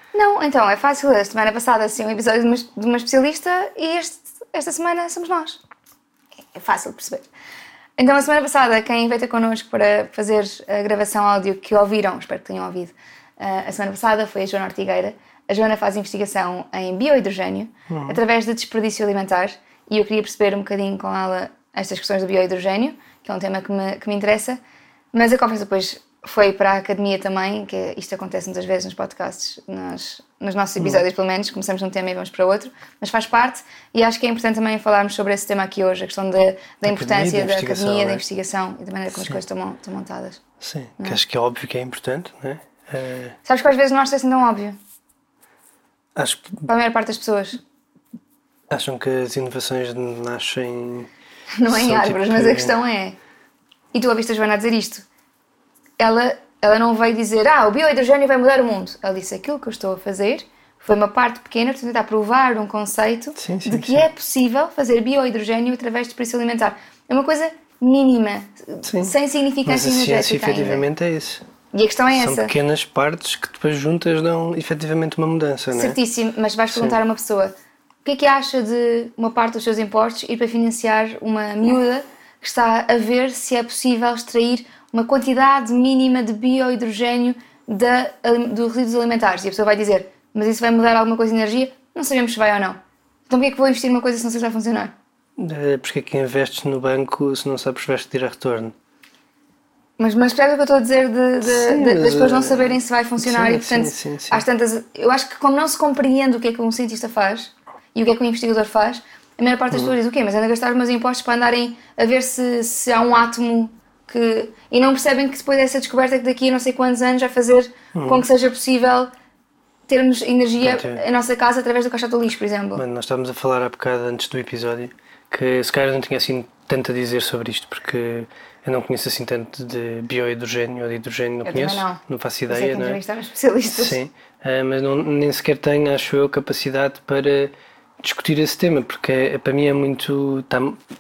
Não, então é fácil. A semana passada assim um episódio de uma, de uma especialista e este- esta semana somos nós. É- É fácil de perceber. Então a semana passada quem veio ter connosco para fazer a gravação áudio que ouviram, espero que tenham ouvido, ah, a semana passada foi a Joana Ortigueira. A Joana faz investigação em biohidrogênio através de desperdício alimentar e eu queria perceber um bocadinho com ela estas questões do biohidrogênio, que é um tema que me, que me interessa, mas a conversa depois foi para a academia também, que é- isto acontece muitas vezes nos podcasts, nós, nos nossos Hum. episódios pelo menos, começamos num tema e vamos para outro, mas faz parte e acho que é importante também falarmos sobre esse tema aqui hoje, a questão da, da importância Academia, da da academia, investigação, da né? investigação e da maneira como as coisas estão, mon- estão montadas. Sim, que acho que é óbvio que é importante, não é? Eh, Sabes que às vezes não acho assim tão óbvio, acho que- para a maior parte das pessoas. acham que as inovações nascem. Não é em são árvores, tipo- mas a questão é. E tu ouviste a Joana a dizer isto? Ela, ela não veio dizer, ah, o biohidrogênio vai mudar o mundo. Ela disse, aquilo que eu estou a fazer foi uma parte pequena de tentar provar um conceito Sim, sim, de que sim. é possível fazer biohidrogênio através de desperdício alimentar. É uma coisa mínima, Sim. sem Mas significância a ciência é energética ainda. efetivamente é isso. E a questão é São essa. pequenas partes que depois juntas dão efetivamente uma mudança, não é? Certíssimo, mas vais perguntar a uma pessoa o que é que acha de uma parte dos seus impostos ir para financiar uma miúda que está a ver se é possível extrair uma quantidade mínima de biohidrogênio da, alim- dos resíduos alimentares. E a pessoa vai dizer, mas isso vai mudar alguma coisa de energia? Não sabemos se vai ou não. Então porquê é que vou investir numa coisa se não sei se vai funcionar? Eh, Porque é que investes no banco se não sabes se vais tirar retorno? Mas, mas percebes o que eu estou a dizer de, de- Sim, de- das mas, pessoas não eh, saberem se vai funcionar sim, e portanto sim, sim, sim. às tantas. Eu acho que como não se compreende o que é que um cientista faz e o que é que um investigador faz, a maior Uhum. parte das pessoas diz o quê? Mas ando a gastar os meus impostos para andarem a ver se, se há um átomo que. E não percebem que depois dessa descoberta que daqui a não sei quantos anos vai fazer Uhum. com que seja possível termos energia Portanto, em nossa casa através do caixote do lixo, por exemplo. Mano, nós estávamos a falar há bocado antes do episódio que se calhar não tinha assim tanto a dizer sobre isto porque eu não conheço assim tanto de biohidrogênio ou de hidrogênio, não Eu também conheço, não. faço Por isso é ideia, que não é? entrevistar os especialistas. Sim, ah, mas não, nem sequer tenho, acho eu, capacidade para discutir esse tema porque é- para mim é muito. está